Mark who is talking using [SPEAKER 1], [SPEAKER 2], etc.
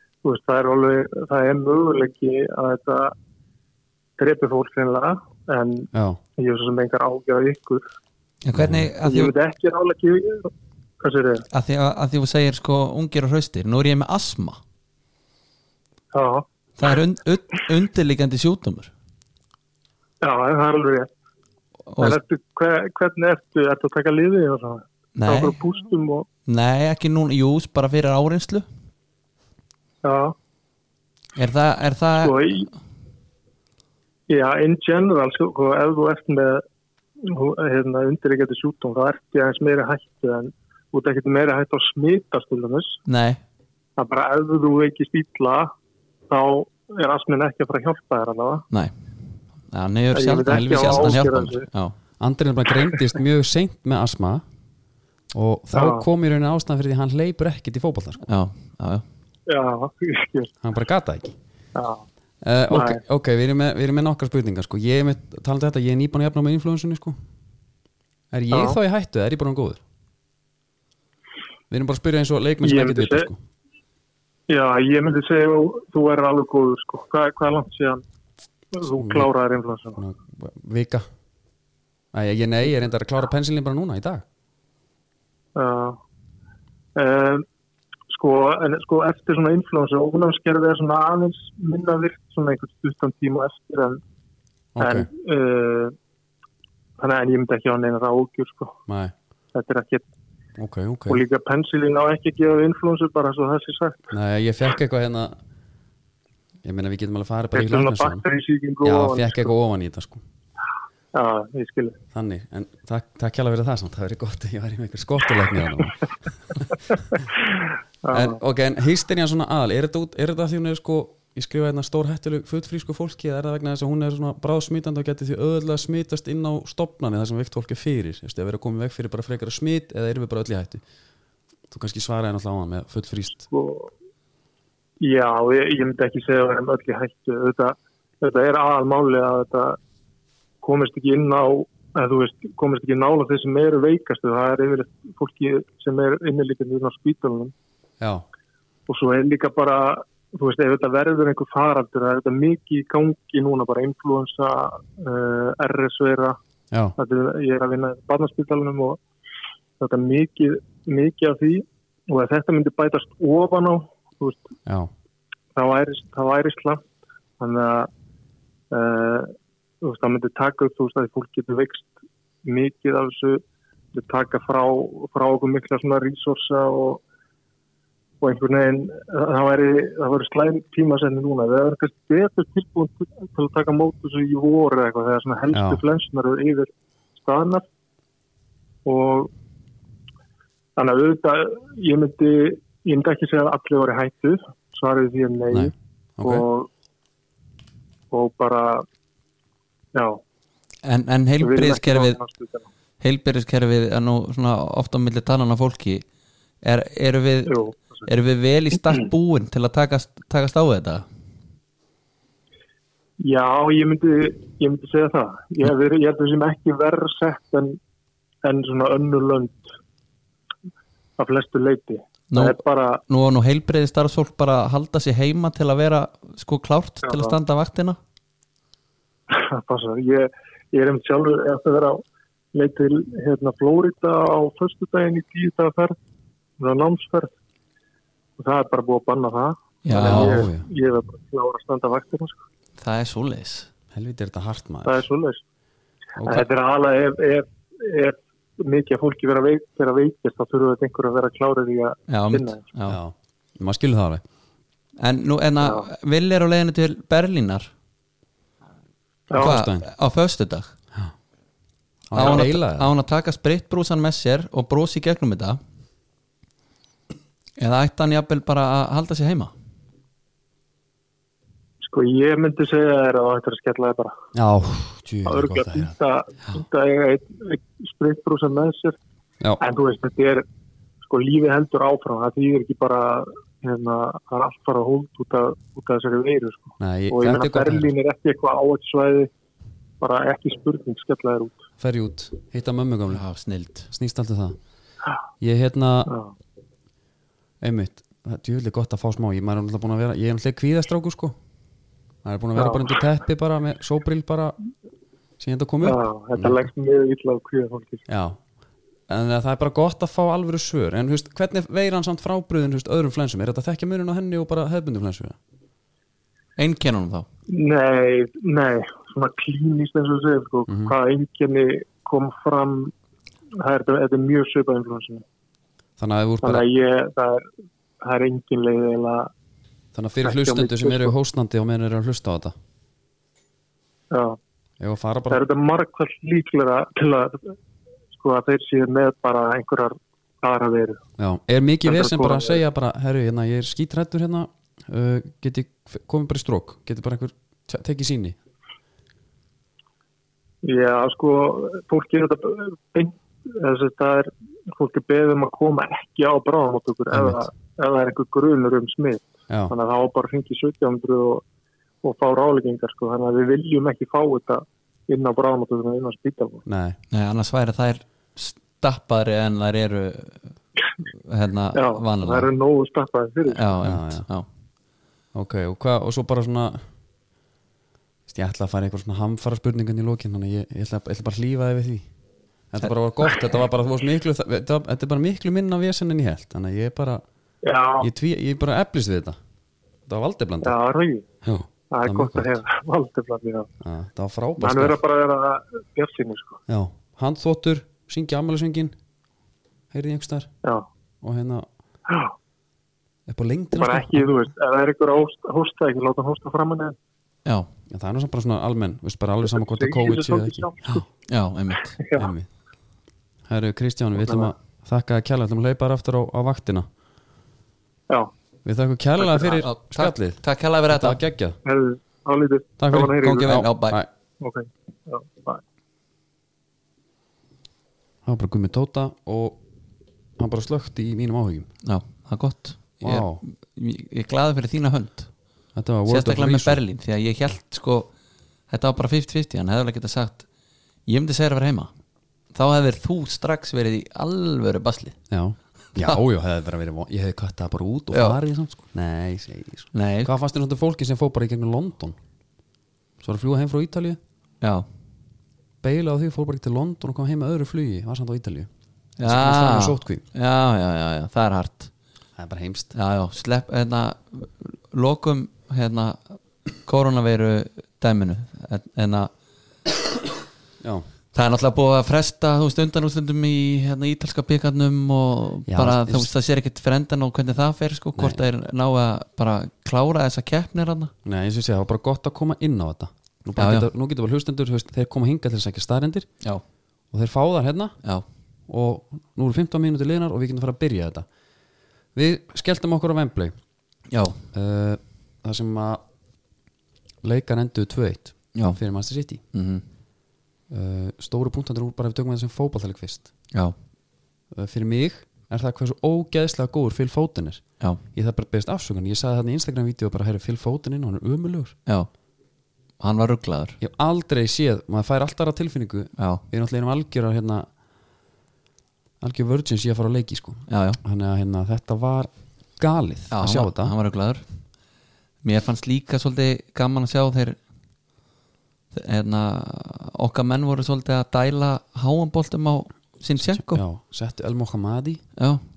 [SPEAKER 1] þú veist, það er alveg það er möguleiki að þetta drepi fólk finnilega en
[SPEAKER 2] já
[SPEAKER 1] ég er svo sem engar ágjáð ykkur
[SPEAKER 3] En hvernig, að
[SPEAKER 1] ég
[SPEAKER 3] því
[SPEAKER 1] veit ekki rálega ekki hvað sér þið?
[SPEAKER 3] að því að, að því þú segir sko ungir og hraustir, nú er ég með asma
[SPEAKER 1] Já,
[SPEAKER 3] það er und, und, undirliggjandi sjúkdómur
[SPEAKER 1] já, það er alveg rétt
[SPEAKER 3] og,
[SPEAKER 1] en ertu, hver, hvernig ertu, ertu að taka liði og svona?
[SPEAKER 3] Nei.
[SPEAKER 1] Það er okkur pústum og
[SPEAKER 3] nei, ekki núna, jú, bara fyrir áreinslu
[SPEAKER 1] já,
[SPEAKER 3] er það, er það
[SPEAKER 1] sko í já, in general sko, sko, ef þú ert með hú- hérna, undirreikjandi sjúkdóm þá ert ég aðeins meira hættu en þú ert ekkert meira hættu að smita stilunus
[SPEAKER 3] nei,
[SPEAKER 1] það er bara ef þú veikist illa þá er asmin ekki að fara að hjálpa þér alveg
[SPEAKER 3] nei hann hefur
[SPEAKER 1] Ég veit
[SPEAKER 3] sjaldan,
[SPEAKER 1] ekki
[SPEAKER 3] helvið
[SPEAKER 1] á
[SPEAKER 3] sjaldan
[SPEAKER 1] ástæðu
[SPEAKER 3] hjálpan
[SPEAKER 1] þessu.
[SPEAKER 3] já,
[SPEAKER 2] Andrið er bara greindist mjög seint með asma og þá
[SPEAKER 1] Já.
[SPEAKER 2] kom í rauninni ástæðan fyrir því að hann leipur ekkit í fótbolta sko.
[SPEAKER 3] já, já, já.
[SPEAKER 1] já, ég skil.
[SPEAKER 2] hann bara gata ekki
[SPEAKER 1] já,
[SPEAKER 2] Uh, ok,
[SPEAKER 1] Nei.
[SPEAKER 2] ok, við erum með, við erum með nokkar spurningar sko. ég er með, talandi um þetta, ég er nýbúin að jafna með influensunni sko. er ég
[SPEAKER 1] Já.
[SPEAKER 2] þá í hættu eða er ég bara um góður við erum bara að spyrja eins og leikmenn sem
[SPEAKER 1] Ég
[SPEAKER 2] ekki
[SPEAKER 1] myndi
[SPEAKER 2] vita
[SPEAKER 1] seg-
[SPEAKER 2] sko.
[SPEAKER 1] já, ég myndi segja þú- þú er alveg góður sko hvað, hvað er langt síðan þú
[SPEAKER 3] Mm.
[SPEAKER 1] kláraðir influensuna
[SPEAKER 2] Svona vika Æ, ég, ég- nei, ég er enda að klára pensilin bara núna í dag
[SPEAKER 1] Já. Um, sko, en, sko eftir svona influensu ónámskerfið er svona aðeins minna virkt svona einhvern stuttan tíma eftir en,
[SPEAKER 2] ok,
[SPEAKER 1] en uh, þannig að ég myndi ekki á neina það ógjur sko.
[SPEAKER 2] nei,
[SPEAKER 1] þetta er ekki,
[SPEAKER 2] ok, ok
[SPEAKER 1] og líka pensilin á ekki að gefa influensu bara svo það sé sagt
[SPEAKER 2] nei, ég fekk eitthvað hérna ég meina við getum alveg að fara bara í
[SPEAKER 1] þetta er svona
[SPEAKER 2] læknarsögun
[SPEAKER 1] bakterísýkingu
[SPEAKER 2] já,
[SPEAKER 1] og-
[SPEAKER 2] fekk eitthvað ofan í þetta sko
[SPEAKER 1] já, ég skilji
[SPEAKER 2] Þannig, en takk, takk hjá að vera það samt, það verið gott að ég væri með einhver skortuleikni þannig en, Ok, en hysterían svona aðal, er þetta, út, er þetta því hún er sko ég skrifa hérna stór hættuleg fullfrísku fólki eða er það vegna þess að hún er svona bráðsmitandi og geti því öðvöldlega smitast inn á stopnani þar sem veikt fólk er fyrir, eftir að vera komið veg fyrir bara frekara smit eða erum við bara öll í hættu Þú kannski svaraði náttúrulega á hann með fullfríst
[SPEAKER 1] sko, já, ég, ég myndi ekki segja að við erum öll í hættu þetta, þetta er aðalmáli að þetta komist ekki inn á eða þú veist, komist ekki nála þeir sem eru veikastu, það er yfirleitt fólki sem er innilíkjandi inn á spítalunum
[SPEAKER 2] Já,
[SPEAKER 1] og svo er líka bara þú veist, ef þetta verður einhver faraldur það er þetta mikið í gangi núna bara influensa, uh, RS-vera
[SPEAKER 2] já,
[SPEAKER 1] þetta er, ég er að vinna í barnaspítalunum og þetta er mikið, mikið af því og ef þetta myndi bætast ofan á, þú veist,
[SPEAKER 2] já
[SPEAKER 1] það væri, það væri slant eh, þannig að uh, þú veist, það myndi taka upp þú veist að fólk getur veikst mikið af þessu þau taka frá, frá okkur mikla svona resursa og, og einhvern veginn það væri, það væri slæm tíma senni núna það er kannski betur tilbúin til, til að taka mót þessu í voru eða eitthvað þegar svona helstu
[SPEAKER 2] Já.
[SPEAKER 1] flensunar eru yfir staðnar og þannig að auðvitað ég myndi, ég myndi ekki segja að allir voru í hættu svarið því að nei,
[SPEAKER 2] Nei, ok,
[SPEAKER 1] og, og bara já
[SPEAKER 3] En, en heilbriðskerfið heilbriðskerfið er nú svona ofta á milli tannan af fólki er, eru, við,
[SPEAKER 1] Jú,
[SPEAKER 3] eru við vel í stakk búin til að takast, takast á þetta?
[SPEAKER 1] já, ég myndi, ég myndi segja það ég, við, ég held að við sem ekki verð sett en, en svona önnulönd af flestu leiti
[SPEAKER 3] Nú-
[SPEAKER 1] það er bara,
[SPEAKER 3] Nú var nú heilbriði starfsfólk bara að halda sér heima til að vera sko klárt til að standa vaktina
[SPEAKER 1] passa, ég, ég er einmitt sjálfur eftir að vera á leið til hérna Flórida á föstudaginn í tíu dagar ferð, það er námsferð og það er bara búið að banna það
[SPEAKER 3] Já,
[SPEAKER 1] Þannig að ég,
[SPEAKER 2] já.
[SPEAKER 1] ég er bara klára að standa vaktina sko.
[SPEAKER 3] það er svoleiðis
[SPEAKER 2] helviti er þetta hart
[SPEAKER 1] það
[SPEAKER 2] maður
[SPEAKER 1] er svoleiðis
[SPEAKER 2] Ok.
[SPEAKER 1] Þetta er alveg ef, ef, ef mikið af fólki vera veik, vera veikist þá þurfum við einhver að vera klárið í að
[SPEAKER 3] Já, mitt,
[SPEAKER 1] Finna.
[SPEAKER 3] já.
[SPEAKER 2] Já, maður skilur það alveg
[SPEAKER 3] En nú, en að Vill er á leiðinu til Berlínar
[SPEAKER 1] Já.
[SPEAKER 3] Hvað?
[SPEAKER 2] föstudaginn.
[SPEAKER 3] Á föstudag
[SPEAKER 2] Á hann að
[SPEAKER 3] að,
[SPEAKER 2] deila
[SPEAKER 3] á
[SPEAKER 2] það
[SPEAKER 3] hann að taka spritbrúsan með sér og brosi gegnum þetta Eða ætti hann jafnvel bara að halda sér heima
[SPEAKER 1] sko ég myndi segja þér að þetta er að skella þér bara
[SPEAKER 2] Já, tjú,
[SPEAKER 1] að
[SPEAKER 2] gott
[SPEAKER 1] örgla
[SPEAKER 2] að heyra
[SPEAKER 1] býta að eiga einn einn spritbrúsa með sér
[SPEAKER 2] Já,
[SPEAKER 1] en þú veist þetta er sko lífið heldur áfram það þýðir ekki bara hérna, það er allt fara á hóld út af, út af þessari veiru sko.
[SPEAKER 2] nei, ég-
[SPEAKER 1] og
[SPEAKER 2] þetta
[SPEAKER 1] ég menna
[SPEAKER 2] er gott að heyra
[SPEAKER 1] Berlín er ekki eitthvað áhættsvæði bara ekki spurning skella þér út
[SPEAKER 2] Ferri út, hitta mömmu gamlu
[SPEAKER 3] Já, snild
[SPEAKER 2] snýst alltaf það ég hérna,
[SPEAKER 1] Já.
[SPEAKER 2] einmitt það er djúlega gott að fá smá, ég maður er alltaf búin að vera ég er alltaf kvíðastráku sko maður er búin að vera
[SPEAKER 1] Já.
[SPEAKER 2] bara undir teppi bara með sóbrill bara sem ég enda kom
[SPEAKER 1] Já,
[SPEAKER 2] upp
[SPEAKER 1] þetta leggst mjög illa á kvíða fólki sko.
[SPEAKER 2] já, en eh, það er bara gott að fá alvöru svör, en þú veist, hvernig veir hann samt frábriðin, þú veist, öðrum flensum, er þetta þekkja munun á henni og bara hefbundum flensu
[SPEAKER 3] Einkennunum þá
[SPEAKER 1] Nei, nei, svona klínist eins og þú segir, sko, hvað einkenni kom fram, það er, þetta er mjög söpað influensinu.
[SPEAKER 2] þannig að, ef þú ert
[SPEAKER 1] Þannig
[SPEAKER 2] bara,
[SPEAKER 1] að ég, það er, það er engin leið eiginlega,
[SPEAKER 2] þannig að fyrir
[SPEAKER 1] Ekki á
[SPEAKER 2] hlustendur sem
[SPEAKER 1] milli,
[SPEAKER 2] eru
[SPEAKER 1] sko.
[SPEAKER 2] hóstandi og meðan eru að hlusta á þetta
[SPEAKER 1] já,
[SPEAKER 2] ég var að fara
[SPEAKER 1] það
[SPEAKER 2] bara,
[SPEAKER 1] er þetta margkvæmt líklega til að, sko, að þeir séu með bara einhverjar aðra veru.
[SPEAKER 2] já, er mikið
[SPEAKER 1] Heldur
[SPEAKER 2] vesen
[SPEAKER 1] að
[SPEAKER 2] bara
[SPEAKER 1] koma-
[SPEAKER 2] að segja bara, herru, hérna, ég er skítrættur hérna uh, get ég komið bara í strók get bara einhver, te- tekið síni
[SPEAKER 1] Já, sko, fólki er þetta beint, þess að það er, fólki beðum að koma ekki á bráðamáttökur ef,
[SPEAKER 2] Einmitt.
[SPEAKER 1] það- ef það er einhver grunur um smitt.
[SPEAKER 2] já,
[SPEAKER 1] þannig að það var bara að hringi 1700 og, og fá ráleggingar sko. þannig að við viljum ekki fá þetta inn á bráðamáttöðuna inn á spítalum
[SPEAKER 2] nei
[SPEAKER 3] Nei, annars væri þær stappari en þær eru hérna
[SPEAKER 1] Já, það
[SPEAKER 3] vanalega
[SPEAKER 1] eru nógu stappaði fyrir
[SPEAKER 3] Já, einmitt, já,
[SPEAKER 2] Ok, og, hva, og svo bara svona Vist, ég ætla að fara eitthvað svona hamfara spurningan í lokin þannig að ég, ég, ætla, ég ætla bara að hlífa þið við því Þetta bara var gott, þetta var bara, þú varst miklu þetta var, þetta er bara miklu minna vesen en ég held þannig að ég bara,
[SPEAKER 1] Já, já,
[SPEAKER 2] ég, tví, ég bara eflist við þetta Þetta var valdeblanda
[SPEAKER 1] það er ekki
[SPEAKER 2] Jú,
[SPEAKER 1] það er
[SPEAKER 2] mjög
[SPEAKER 1] gott að hefða valdi flanni
[SPEAKER 2] Já, Það var
[SPEAKER 1] hann verður
[SPEAKER 2] frábært
[SPEAKER 1] bara að vera bjartsinni sko.
[SPEAKER 2] Já, handþóttur, syngja ammælisöngin heyrði einhvers þar
[SPEAKER 1] já,
[SPEAKER 2] og hérna
[SPEAKER 1] já
[SPEAKER 2] upp á
[SPEAKER 1] og
[SPEAKER 2] lengdina
[SPEAKER 1] bara
[SPEAKER 2] sko.
[SPEAKER 1] ekki, þú veist, ef það er einhver að hósta- hósta ekki láta hann hósta framann en
[SPEAKER 3] já,
[SPEAKER 2] Já, Það er nú samt bara svona almenn, veist bara alveg saman hvort það
[SPEAKER 1] Segir
[SPEAKER 2] COVID
[SPEAKER 1] þessu
[SPEAKER 2] séu eða
[SPEAKER 1] svolítið
[SPEAKER 2] ekki
[SPEAKER 1] sjálf,
[SPEAKER 2] Já,
[SPEAKER 3] já, einmitt
[SPEAKER 1] Já.
[SPEAKER 2] Einmitt. Herru Kristján, við ætlum að þakka þér kærlega, ætlum að hlaupa þér aftur á, á vaktina
[SPEAKER 1] já,
[SPEAKER 2] Við þakkum kærlega fyrir
[SPEAKER 3] Já, takk,
[SPEAKER 2] skallið
[SPEAKER 3] takk hella
[SPEAKER 2] Það
[SPEAKER 3] fyrir
[SPEAKER 2] var
[SPEAKER 3] þetta
[SPEAKER 2] geggjað
[SPEAKER 1] hefðu, álítið
[SPEAKER 2] Takk fyrir.
[SPEAKER 1] Gaman að heyra
[SPEAKER 3] Gangi
[SPEAKER 1] ykkur.
[SPEAKER 3] vel.
[SPEAKER 2] Já,
[SPEAKER 3] Já, bye.
[SPEAKER 2] bye.
[SPEAKER 1] ok, já, bye
[SPEAKER 2] Það var bara gummi tóta og hann bara slökti í mínum áhugjum
[SPEAKER 3] Já, það er gott Ég er,
[SPEAKER 2] Vá.
[SPEAKER 3] ég, ég er glaði fyrir þína hönd
[SPEAKER 2] Þetta var World of
[SPEAKER 3] Sérstaklega með
[SPEAKER 2] Reason
[SPEAKER 3] Berlín Því að ég held sko Þetta var bara 50-50 Hann hefði alveg getað sagt Ég myndi segja þér að vera heima Þá hefðir þú strax verið í alvöru basli
[SPEAKER 2] Já, já, já, hefði verið að verið von- Ég hefði kvætt það bara út og
[SPEAKER 3] Já.
[SPEAKER 2] farið samt sko Nei, segi sko
[SPEAKER 3] Nei,
[SPEAKER 2] Hvað fannst þér náttúrulega fólki sem fór bara í gegnum London Svo var að fljúga heim frá Ítalíu
[SPEAKER 3] já
[SPEAKER 2] Beila á því, fór bara ekki til London og kom heim með öðru flugi Var samt á Ítalíu
[SPEAKER 3] Já,
[SPEAKER 2] Það er sótkví
[SPEAKER 3] já, já, já, já, það er hart
[SPEAKER 2] Það er bara heimst
[SPEAKER 3] Já, já, slepp, hérna lokum, hérna koronaveiru dæminu, hérna
[SPEAKER 2] Já,
[SPEAKER 3] Það er náttúrulega búið að fresta þú veist undan útlöndum í hérna, ítalska byggarnum og
[SPEAKER 2] Já,
[SPEAKER 3] bara
[SPEAKER 2] þú
[SPEAKER 3] þú
[SPEAKER 2] veist-
[SPEAKER 3] veist það sér ekkert fyrir endan og hvernig það fer sko, hvort það er ná að bara klára þessa keppnir hann
[SPEAKER 2] Nei, eins og ég segi, það var bara gott að koma inn á þetta Nú, bara
[SPEAKER 3] Já, já.
[SPEAKER 2] geta, nú getur bara hlustendur, þú veist, þeir koma hinga til þess að ekki staðrendir
[SPEAKER 3] Já,
[SPEAKER 2] og þeir fá þar hérna
[SPEAKER 3] já,
[SPEAKER 2] og nú eru 15 mínútur liðnar og við getum að fara að byrja þetta Við skelltum okkur á Vembley
[SPEAKER 3] já,
[SPEAKER 2] uh, Það sem að leikar enduðu 2-1
[SPEAKER 3] já,
[SPEAKER 2] fyrir Master City
[SPEAKER 3] mm
[SPEAKER 2] uh, Stóru punktandur úr bara ef við tökum þetta sem fótballtæli kvist
[SPEAKER 3] já,
[SPEAKER 2] uh, Fyrir mig er það hversu ógeðslega góður Phil Foden er
[SPEAKER 3] já,
[SPEAKER 2] Ég þarf bara að beðast afsökun Ég sagði þarna í Instagram-vídeó bara, herru, Phil Foden inn og hann er umulugur
[SPEAKER 3] já Hann var rugglaður
[SPEAKER 2] Ég hef aldrei séð, maður fær alltaf aðra tilfinningu
[SPEAKER 3] Já,
[SPEAKER 2] við erum alltaf einum algjörar hérna, algjör virgins í að fara á leiki sko.
[SPEAKER 3] já, já,
[SPEAKER 2] þannig að hérna, þetta var galið
[SPEAKER 3] já
[SPEAKER 2] að
[SPEAKER 3] hann
[SPEAKER 2] sjá
[SPEAKER 3] var-
[SPEAKER 2] þetta
[SPEAKER 3] Hann var rugglaður Mér fannst líka svolítið gaman að sjá þeir hérna, okkar menn voru svolítið að dæla háan boltum á sinn sjenko
[SPEAKER 2] já, settu El Mohammadi
[SPEAKER 3] Já,